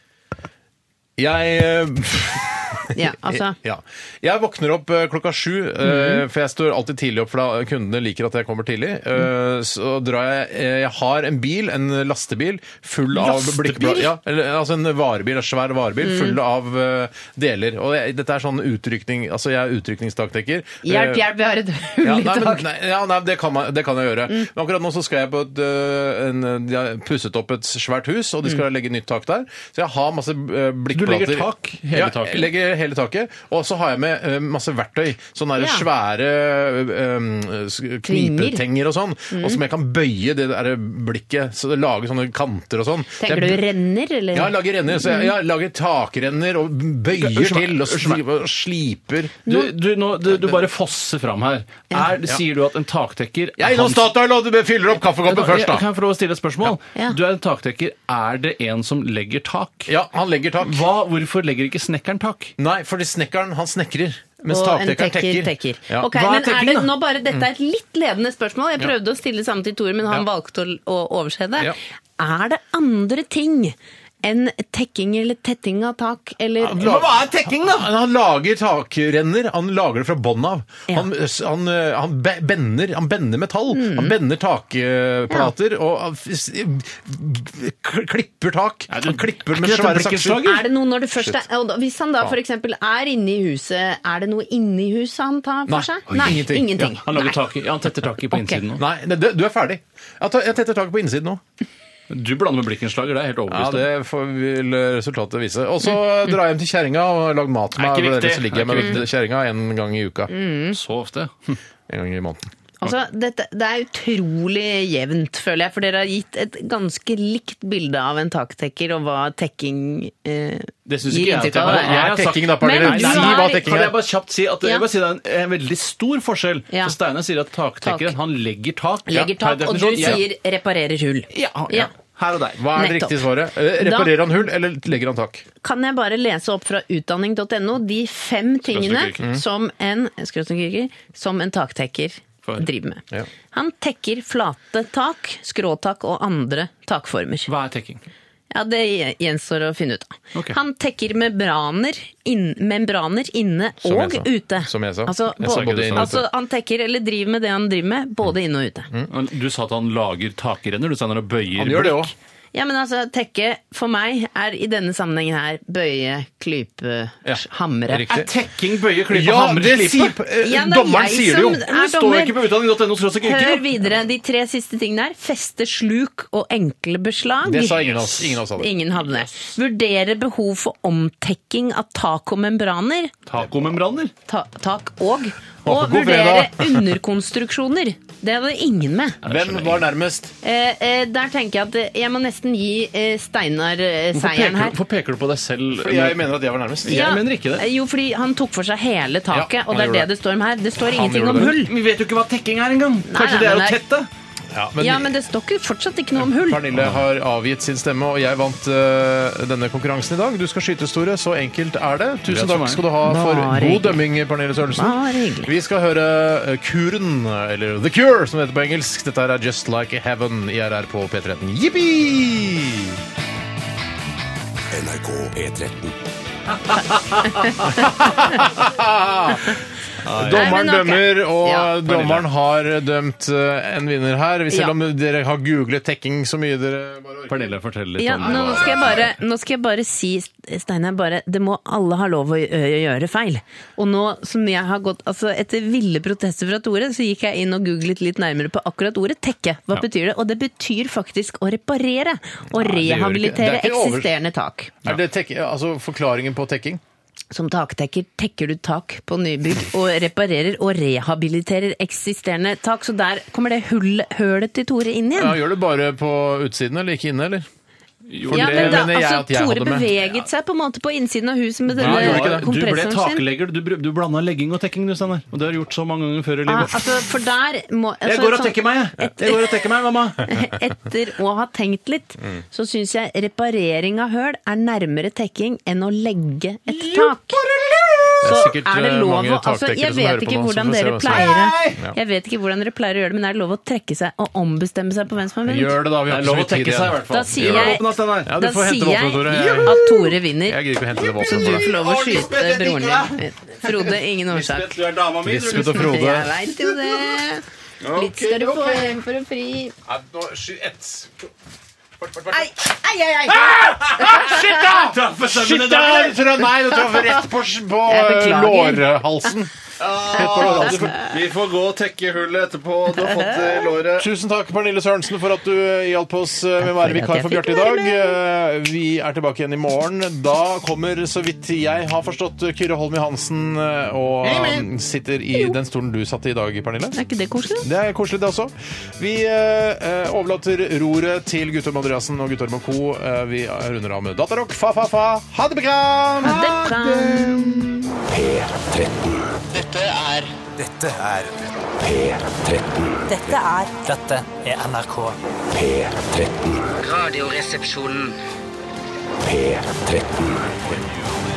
Jeg eh, Ja, altså. Mhm. Ja. Jeg våkner opp eh, klokka sju, eh, for jeg står alltid tidlig opp, for da kundene liker at jeg kommer tidlig. Mhm. Eh, Så drar jeg eh, Jeg har en bil, en lastebil, full av Lastebil? blikkblad... Ja, eller, altså en varebil, en svær varebil, Mhm. full av eh, deler. Og jeg, dette er sånn utrykning Altså, jeg er utrykningstaktiker. Hjelp, Eh, hjelp, vi har et hull Ja, i nei, men, taket. nei, ja, nei, det kan, man, det kan jeg gjøre. Men akkurat nå så skal jeg på et øh, en, De har pusset opp et svært hus, og de skal legge nytt tak der. Så jeg har masse øh, blikkplater. Mm. legger tak? Hele ja, taket? Jeg legger hele taket. Og så har jeg med eh, masse verktøy. Sånne der Ja. svære eh, eh, s- knipetenger og sånn. Mm. Og som jeg kan bøye det der blikket, så det lager sånne kanter og sånn. Tenker du renner, eller? Ja, jeg lager renner. Så jeg, jeg lager takrenner og bøyer Mm. Unnskyld meg, til og unnskyld meg. sli- og sliper. Du, du, nå, du, du bare fosser fram her. Er, sier du at en takdekker Jeg er innom Statoil og du fyller opp kaffekoppen først, da. Kan jeg få lov å stille et spørsmål? Ja. Du er en takdekker. Er det en som legger tak? Ja, han legger tak. Hva, hvorfor legger ikke snekkeren tak? Nei, fordi snekkeren, han snekrer. Mens og en takdekkeren tekker. tekker. Ja. Ok, Hva er men er tekking, det, da? nå bare, dette er et litt ledende spørsmål. Jeg prøvde å stille samme til Tore, men han Mm. Ja. valgte å, å overse det. Ja. Er det andre ting enn tekking eller tetting av tak? Eller, er tekking, da? Han, han lager takrenner. Han lager det fra bånn av. Ja. Mm. Han, han, han be- bender, han bender metall. Han bender takplater og han f- k- klipper tak. du- han klipper er ikke med dette svære blikkenslager? sakser. er det noe når det først er, og da- Hvis han da f.eks. er inne i huset, er det noe inni huset han tar Nei. for seg? Oi, ingenting. ingenting. Ja, Han, lager Nei. tak, i- ja, han tetter taket på Ok. innsiden nå. Nei, det- du er ferdig. Jeg tar- jeg tetter taket på innsiden nå. Du blander med blikkenslager, det er jeg helt Ja, overbevist. om. det får vil resultatet vise. Og så drar jeg hjem til kjerringa og lager mat Er ikke med dere, viktig. så ligger jeg Er ikke med kjerringa en gang i uka. Så ofte. En gang i måneden. Altså, dette, det er utrolig jevnt, føler jeg, for dere har gitt et ganske likt bilde av en taktekker og hva tekking eh, Det syns gir ikke jeg at inntrykk jeg av. har. det. Jeg har er tekking, da, Men du Pernille. Si er- hva tekking Kan er. jeg bare kjapt si at Ja. jeg vil si det er en, en veldig stor forskjell. Ja. For Steinar sier at taktekkeren, Tak. han legger tak. Legger tak, per og du definisjon. Ja. sier reparerer hull. ja, ja. Ja. Her og der. Hva er det Nettopp. riktige svaret? Eh, Reparerer han hull, eller legger han tak? Kan jeg bare lese opp fra utdanning.no de fem tingene Mm. som en, skråstrek-kirker, som en taktekker For- driver med? Ja. Han tekker flate tak, skråtak og andre takformer. Hva er tekking? Ja, Det gjenstår å finne ut av. Ok. Han tekker membraner, inn, membraner inne Som jeg og sa. ute. Som jeg sa. Altså, Jeg sa både- ikke det inne og ute. Mm. altså, han tekker eller driver med det han driver med, både inne og ute. Du sa at han lager takrenner. Du sa når han bøyer Han gjør det òg. Ja, men altså, tekke for meg er i denne sammenhengen her bøye, klype, Ja, hamre. riktig. Er tekking, bøye, klype, Ja, hamre, det slipe? sier eh, Ja, det er Dommeren jeg sier det jo. som er Det står dommer. ikke på utdanning.no. skråstrek Hør yrke. videre. De tre siste tingene her. Feste sluk og enkle beslag. Det sa ingen av oss. Ingen av oss sa det. Ingen hadde det. Vurdere behov for omtekking av tak og membraner. Tacomembraner. ta tak og God og vurdere fredag. underkonstruksjoner. Det hadde ingen med. Hvem var nærmest? Eh, eh, der tenker jeg at eh, jeg må nesten gi eh, Steinar eh, Hvorfor seieren peker, du- her. hvorfor peker du på deg selv? Jeg mener at jeg var nærmest. Jeg mener ikke det. Eh, Jo, fordi han tok for seg hele taket, Ja, han og det er gjorde det det. det står om her. Det står Han ingenting gjorde om det. hull. Vi vet jo ikke hva tekking er engang. Kanskje nei, det er nei, å nei. tette? Ja, Ja, men det står ikke, fortsatt ikke noe om hull. Pernille har avgitt sin stemme, og jeg vant eh, denne konkurransen i dag. Du skal skytes, Tore. Så enkelt er det. Tusen Gratulerer. takk skal du ha for Bare hyggelig. god dømming, Pernille Bare Sørensen. hyggelig. Vi skal høre eh, Kuren, eller The Cure, som det heter på engelsk. Dette her er Just Like Heaven i RR på P13. Jippi! NRK P13. Dommeren Nei, men ok. dømmer, og Ja. dommeren har dømt eh, en vinner her. Selv Ja. om dere har googlet tekking så mye dere bare orker. Pernille, fortell litt Ja, om nå, skal jeg bare, nå skal jeg bare si, Steinar, bare, det må alle ha lov å gjø- gjøre feil. Og nå som jeg har gått, altså etter ville protester fra Tore, så gikk jeg inn og googlet litt nærmere på akkurat ordet tekke. Hva betyr det? Og det betyr faktisk å reparere og det gjør ikke- det er rehabilitere ikke over- eksisterende tak. Er det tek altså forklaringen på tekking? Som taktekker tekker du tak på nybygg og reparerer og rehabiliterer eksisterende tak. Så der kommer det hull, hølet til Tore inn Ja, igjen. gjør du bare på utsiden eller ikke inne, eller? Jo, Ja, det men da, mener jeg at altså, jeg Tore hadde med. beveget seg på en måte på innsiden av huset med Ja, gjorde ikke denne det. Du ble eh, kompressoren sin. taklegger. Du, br- du blanda legging og tekking, du, Steinar. Og det har du gjort så mange ganger før i Ah, livet. altså, for der må altså, jeg går og sånn- tekker meg, jeg. Jeg går og tekker meg, mamma. Etter å ha tenkt litt, så syns jeg reparering av høl er nærmere tekking enn å legge et tak. Så Det er sikkert, er det eh, lov mange å altså, taktekkere Jeg som hører vet på ikke nå, så hvordan får vi se dere hva som- pleier Nei! Jeg vet ikke hvordan dere pleier å gjøre det, men er det lov å trekke seg og ombestemme seg på hvem som har vunnet? Gjør det, da. Vi Det har er ikke så lov å mye tid tekke seg, i igjen. hvert Da fall. sier jeg, Åpne oss, Steinar. Ja, du da får hente sier jeg våpenet, Tore. Jeg- at Tore vinner. Jeg gidder ikke å hente det Så våpenet du for får deg. lov å skyte broren din. Frode, ingen årsak. Du er dama mi. Lisbeth og Frode. Jeg veit jo det. Litt skal du få hjem for en fri. Ei, ei, ei, ei! Ah! Shit, da! Nei, du traff rett på, på Jeg beklager. lårhalsen. Vi får gå og tekke hullet etterpå. Du har fått det i låret. Tusen takk, Pernille Sørensen, for at du eh, hjalp oss med å være vikar for Bjarte i dag. Eh, Vi er tilbake igjen i morgen. Da kommer, så vidt jeg har forstått, Kyrre Holm Johansen eh, og eh, sitter i den stolen du satt i i dag, Pernille. Er ikke det koselig? Det er koselig, det også. Vi eh, eh, overlater roret til Guttorm Andreassen og Guttorm Co. Eh, vi runder av med Datarock. Fa-fa-fa. Ha det bra! P13. Dette er Dette er P13. Dette er Dette er NRK. P13. Radioresepsjonen. P13.